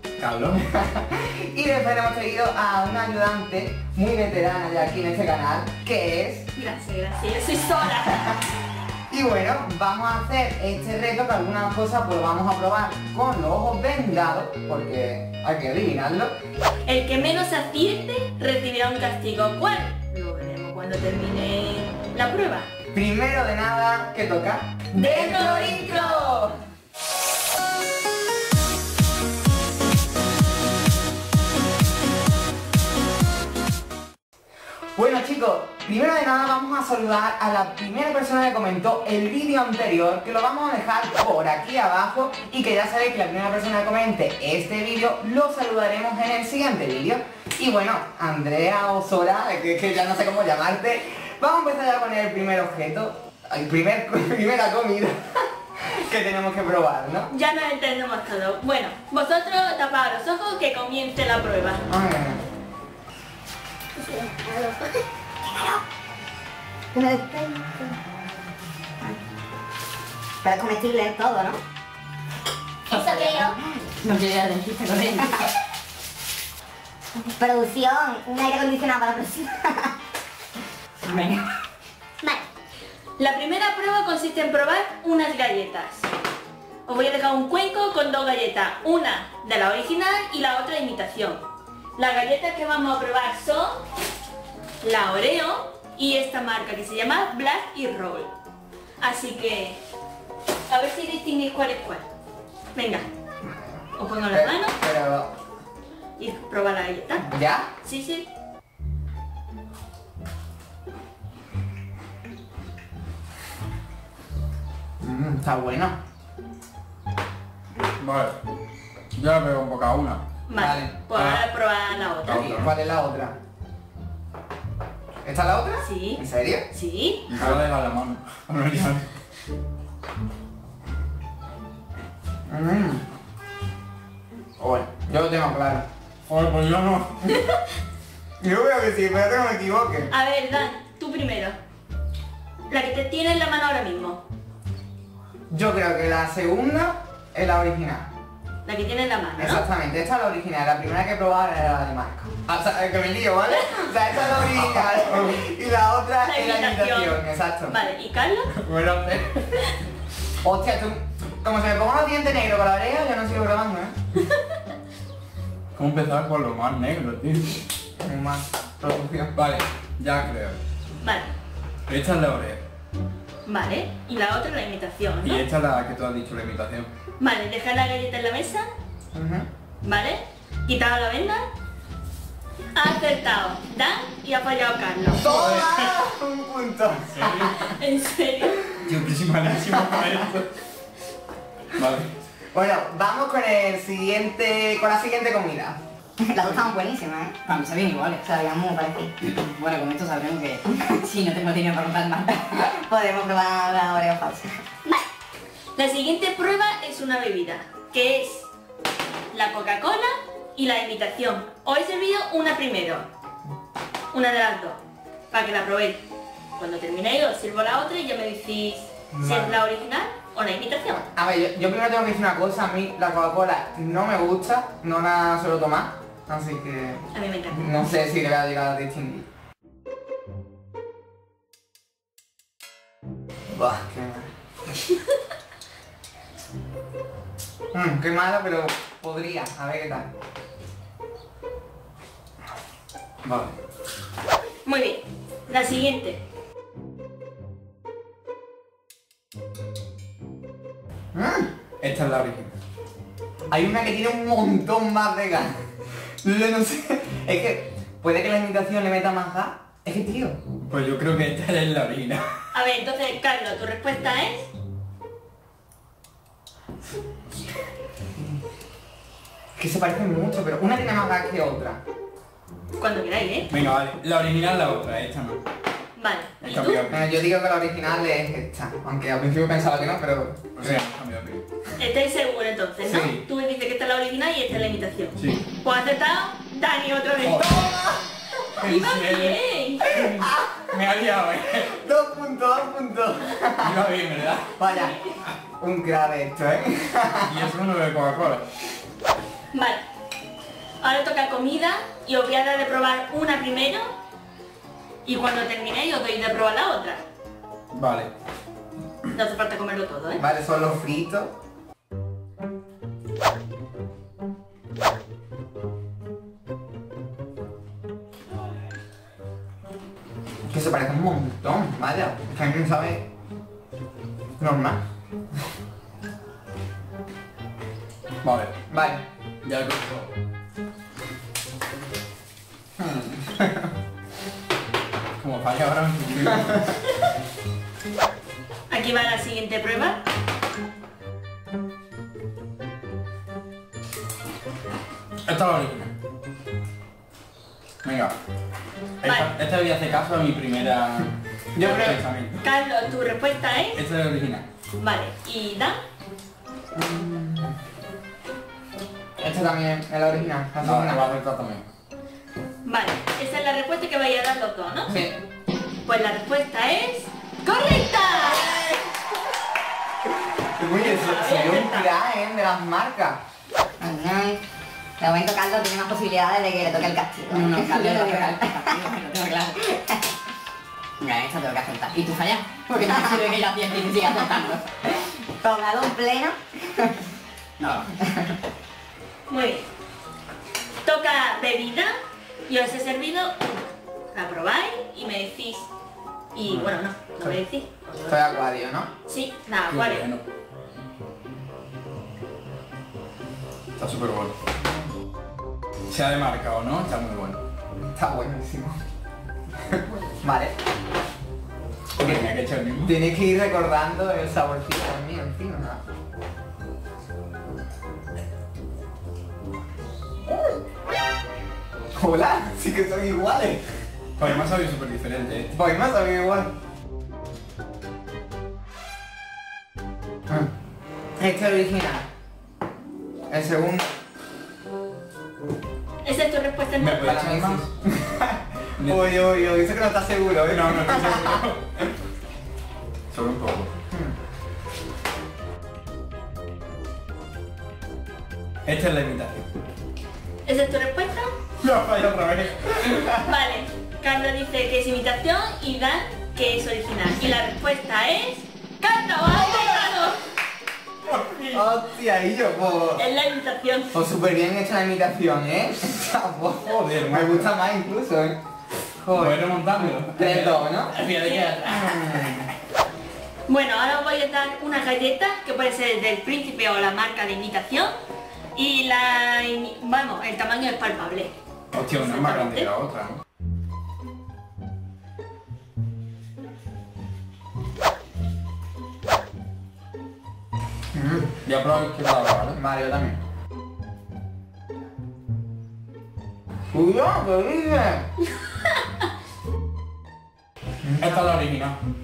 Cabrón. y después hemos traído a una ayudante muy veterana de aquí en este canal, que es... Gracias, gracias. Yo soy sola. Y bueno, vamos a hacer este reto que algunas cosas pues vamos a probar con los ojos vendados, porque hay que adivinarlo. El que menos acierte recibirá un castigo. ¿Cuál? Lo veremos cuando termine la prueba. Primero de nada, ¿qué toca? ¡Dentro intro! Bueno chicos, primero de nada vamos a saludar a la primera persona que comentó el vídeo anterior, que lo vamos a dejar por aquí abajo y que ya sabéis que la primera persona que comente este vídeo lo saludaremos en el siguiente vídeo. Y bueno, Andrea o Sora, que, que ya no sé cómo llamarte, vamos a empezar ya con el primer objeto, el primer, primera comida que tenemos que probar, ¿no? Ya nos entendemos todos. Bueno, vosotros tapad los ojos que comience la prueba. Ay, Pero es comestible todo, ¿no? Eso que yo. No al dentista con él. Producción, un aire acondicionado para la próxima. Venga. Vale. La primera prueba consiste en probar unas galletas. Os voy a dejar un cuenco con dos galletas, una de la original y la otra de imitación. Las galletas que vamos a probar son la Oreo y esta marca que se llama Black y Roll. Así que, a ver si distinguís cuál es cuál. Venga, os pongo las manos Pero, y probar la galleta. ¿ya? Sí, sí. Mm, está bueno. Vale. Yo la pego un poco a una. Vale, Vale. pues Ah. ahora probar la otra. La otra. ¿Cuál es la otra? ¿Esta es la otra? Sí. ¿En serio? Sí. Lo deja la mano. Mm. Bueno, yo lo tengo claro. Joder, pues yo no. Yo veo que sí, pero que no me equivoque. A ver, Dan, tú primero. La que te tiene en la mano ahora mismo. Yo creo que la segunda es la original. La que tiene en la mano, ¿no? Exactamente, esta es la original, la primera que probaba era la de marca. Ah, o sea, que me lío, ¿vale? O sea, esta es la original y la otra La es la imitación. exacto. Vale, ¿y Carlos? Bueno, Hostia, tú, como se me pongan los dientes negros con la oreja, yo no sigo grabando, ¿eh? ¿cómo empezar con lo más negro, tío? Muy mal, producción. Vale, ya creo. Vale, Esta es la Oreo. vale. Y la otra la imitación, Y esta es la que tú has dicho, la imitación. Vale, dejar la galleta en la mesa. ¿vale? Quitado la venda. Ha acertado Dan y ha fallado Carlos. ¡Toma! Un punto. ¿En serio? Yo que soy malísimo con esto. Vale. Bueno, vamos con el siguiente, con la siguiente comida. Las dos estaban buenísimas, ¿eh? Para mí sabían iguales. Sabían muy parecidas. Bueno, con esto sabremos que si no tengo dinero para comprar más. Podemos probar la Oreo falsa. La siguiente prueba es una bebida, que es la Coca-Cola y la imitación. Os he servido una primero, una de las dos, para que la probéis. Cuando terminéis os sirvo la otra y ya me decís si es la original o la imitación. A ver, yo, yo primero tengo que decir una cosa, a mí la Coca-Cola no me gusta, no la suelo tomar, así que A mí me encanta. no sé si le voy a llegar a distinguir. Buah, qué mal. Mm, qué mala, pero podría, a ver qué tal. Vale. Muy bien, la siguiente. Mm, Esta es la original. hay una que tiene un montón más de gas. Yo no sé, es que puede que la imitación le meta más gas. Es que tío, Pues yo creo que esta es la original. A ver, entonces, Carlos, tu respuesta es... que se parecen mucho, pero una tiene más gas que otra. Cuando queráis, ¿eh? Venga, vale. La original la otra, esta no. Vale, ¿Y tú? Cambio. Bueno, yo digo que la original es esta, aunque al principio pensaba que no, pero... O sea, cambio de opinión. Estáis seguros entonces, ¿no? Sí. Tú me dices que esta es la original y esta es la imitación. Sí. Pues aceptado, Dani otra vez. Joder. En ¡Iba serio. bien! Me ha liado, eh. Dos puntos, dos puntos. Iba bien, ¿verdad? Vaya, un grave esto, ¿eh? Y eso no bebe Coca-Cola. Vale. Ahora toca comida y os voy a dar de probar una primero y cuando terminéis os doy de probar la otra. Vale. No hace falta comerlo todo, ¿eh? Vale, son los fritos. Que se parece un montón, vaya. Es que a mí me sabe normal. Vale. Vale. Ya he cogido. Como falla ahora me Aquí va la siguiente prueba. Esta es la original. Venga. Esta, Vale. esta voy a hacer caso a mi primera Yo creo- pensamiento. Carlos, tu respuesta es... Esta es la original. Vale. ¿Y Dan? Esta también es la original. La No, la segunda. va a acertar también. Vale. Esa es la respuesta que vais a dar los dos, ¿no? Sí. Pues la respuesta es... ¡Correcta! Oye, soy, soy un crack, ¿eh? De las marcas. De momento Carlos tiene más posibilidades de que le toque el castigo. No, no, Carlos le va a tocar el partido, que lo tengo claro. Venga, esta tengo que aceptar. ¿Y tú fallas? Porque no me sirve que yo a ti y siga aceptando. Tomado en pleno. Nada. Muy bien. Toca bebida y os he servido una. La probáis y me decís... Y bueno, no, no voy a decir. Soy acuario, ¿no? Sí, la acuario. bueno. Está súper bueno. Sea de marca o no, está muy bueno. Está buenísimo. vale. Tenía que echar el mismo. Tienes que ir recordando el saborcito también encima. ¿no? Hola, sí que son iguales. Me ha sabido súper diferente, ¿eh? Me ha sabido igual. Este es el original. El segundo. ¿Esa es tu respuesta ¿Me entonces? puedes echar más? Uy, uy, uy, eso que no está seguro, ¿eh? No, no estoy seguro. Solo un poco. Esta es la imitación. ¿Esa es tu respuesta? No, falla otra vez. Vale. Carlos dice que es imitación y Dan que es original. Y la respuesta es... ¡Carlos, has acertado! Hostia, y yo, pues... Es la imitación. Pues súper bien hecha la imitación, ¿eh? Joder, Me gusta más incluso, ¿eh? Joder. remontándolo. Tres, dos, ¿no? Bueno, ahora os voy a dar una galleta que puede ser del príncipe o la marca de imitación. Y la... Vamos, el tamaño es palpable. Hostia, una es más grande que la otra, ¿no? Mm, Ya probado que la ¿vale? Mario también. Cuidado, ¿qué dices? Esta es la original.